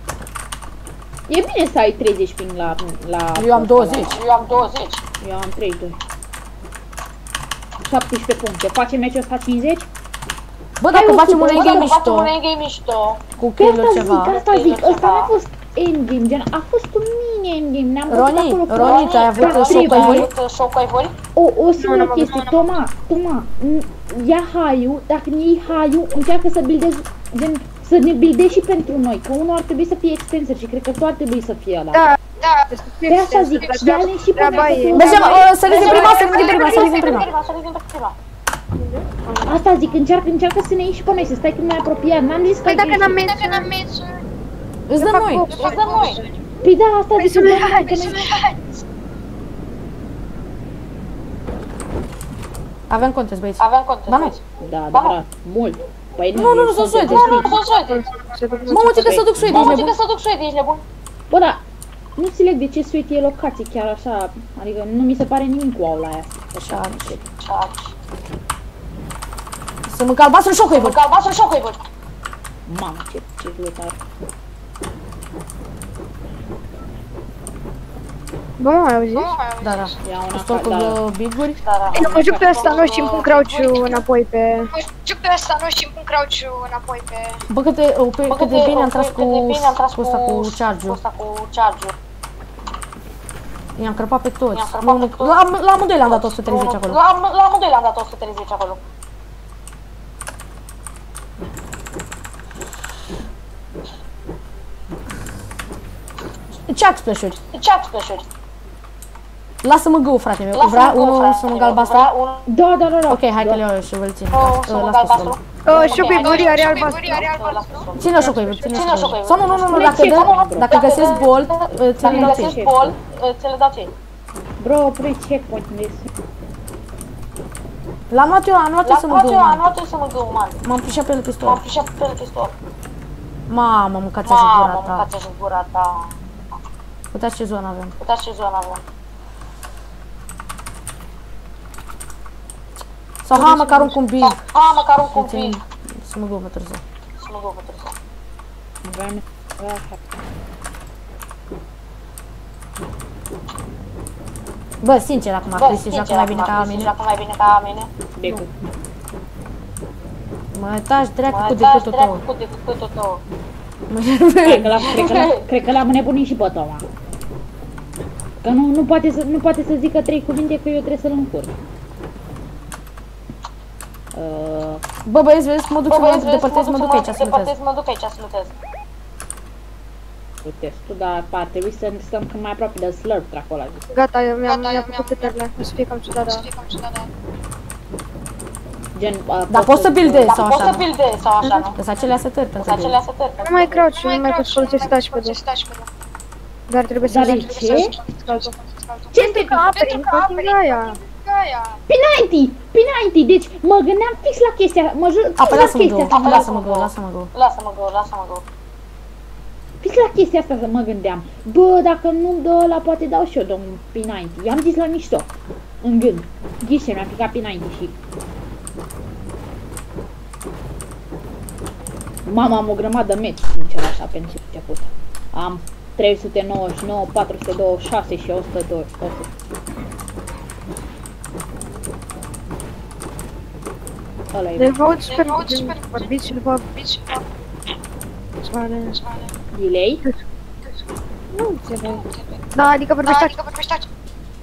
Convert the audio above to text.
E bine să ai 30 ping la... la Eu am 20. Eu am 20. Eu am 32. 17 puncte. Facem meciul ăsta 50? Bă, dacă Hai, facem un uite, endgame Bă, facem mișto, un endgame mișto. cu Pe kill asta ceva. zic, asta zic. Ăsta n-a fost endgame, gen, a fost un mini endgame. Ne-am bătut Roni, acolo cu Roni, tu ai avut Roni, show cu ai Roni. voi? avut show cu ai voi? O, o singură chestie, Toma, Toma, n- ia haiu, dacă ne iei haiu, încearcă să buildezi, gen, să ne buildezi și pentru noi, că unul ar trebui să fie extensor și cred că tu ar trebui să fie ăla. Da, Da, Pe asta zic, ia-le și treaba pune e- acolo. Mergem, uh, să rizim prima, să rizim prima, să rizim prima. Prima, să rizim prima. Asta zic, încearcă, încearcă să ne ieși și pe noi, să stai cât mai apropiat. N-am zis că Păi dacă n-am dacă n-am mers, mers, Îți dăm noi. Îți dăm noi. Păi da, asta Păi zic, să că ne noi- hai, că să noi- ne hai. Avem contest, băieți. Avem content. Ba nu. Da, adevărat, mult. Păi Nu, nu, nu, sunt sunt suedezi. suedezi. Nu, nu, sunt suedezi. se duc Mă uite că să duc suedezi, Mamă, nebun. ce că să duc suedezi, ești nebun? Bă, da, nu înțeleg de ce Suedia e locație chiar așa, adică nu mi se pare nimic wow la aia. Așa, Așa. nu știu. Charge. Să mâncă albastru șocul, Mâncă albastru și ocui, bă. Mamă, ce, ce juletar. Bă, mă mai auziți? Da, da. Ia una Pistol cu ca, da. două biguri. Da, da. Ei, nu mă juc pe asta, nu știu, îmi pun crouch înapoi pe... Mă juc pe asta, nu știu, îmi pun crouch înapoi pe... Bă, cât de, o, pe, Bă, cât de bine am tras cu, cât de bine am tras cu ăsta, cu charge-ul. Cu ăsta cu charge-ul. I-am crăpat pe toți. I-am crăpat Nu, pe toți. La, la amândoi le-am dat 130 acolo. La, la amândoi le-am dat 130 acolo. Ce splash-uri? Ce ați splash-uri? Lasă-mă gău, frate meu. Lasă-mă Vrea gău, unul frate să mă meu. albastru? Vrea unul Da, da, da, da. Ok, hai că le iau și îl țin. să Uh, mă Las albastru. pe Uh, și pe Buri are Și pe albastru. Buri are albastru. Ține-o șocul, ține-o Ține-o șocul. șocul. Sau nu, nu, nu, nu, Spune dacă, ce, dă, bă, dacă găsesc bolt, uh, ți-l Dacă dau găsesc ție. bol, uh, ți le dau ție. Bro, pune checkpoint în des. L-am luat eu, am luat eu La să mă toate gău, am man. luat eu să mă gău, man. M-am prișat pe el M-am pistol. prișat pe el pistol. Mamă, mâncați-a și gura Mamă, ta. mâncați și gura ta. Uitați ce zonă avem. Uitați ce zonă avem. Sau ha, măcar un cum big. Ah, măcar un Țin copil. să mă gău pe târziu. Să mă gău pe târziu. Vreau Aha. Bă, sincer, acum Bă, Cristi joacă mai bine ca acum, mine. joacă mai bine ca mine. Decu. Mă taci dracu Mă cu dați decutul dracu tău. cu decutul tău. Mă Cred că l-am, cred că l-am, cred că l-am înnebunit și pe Toma. Că nu, nu, poate să, nu poate să zică trei cuvinte că eu trebuie să-l încurc. Uh, Bă, băieți, vezi, mă duc Bă, să mă băieți, vezi, depărtez, mă duc aici să lutez. depărtez, mă duc aici să lutez. uite, tu, dar ar trebui să stăm cât mai aproape de slurp acolo. Gata, eu mi-am Gata, mi-am eu făcut mi-am setările. O să fie cam ciudat, Să da. fie cam ciudat, da. Gen, uh, Dar poți să buildezi Dar sau poți așa, să nu? buildezi sau așa, nu? Sunt acelea setări pentru Sunt acelea build. setări. Nu mai crouch, nu mai crouch, poți folosi touchpad folosești touchpad-ul. Dar trebuie să Dar de zici ce? Ce pentru că aperi Pentru în că fucking aperi aia. Aia. P90! P90! Deci mă gândeam fix la chestia, mă jur, fix Apă, la lasă-mă chestia gău, asta. lasă-mă gău, lasă-mă gău. Lasă-mă gău, lasă-mă gău. Fix la chestia asta să mă gândeam. Bă, dacă nu-mi dă ăla, poate dau și eu domnul P90. I-am zis la mișto. În gând. Ghișe, mi-a picat P90 și... Mama am o grămadă meci, sincer, așa, pentru început. Am 399, 426 și 102. 100. Ăla De e văd super văd gen, super vorbiți și după Bici, soare. delay. Nu înțeleg. Da, adică Da, vorbești adică vorbești touch.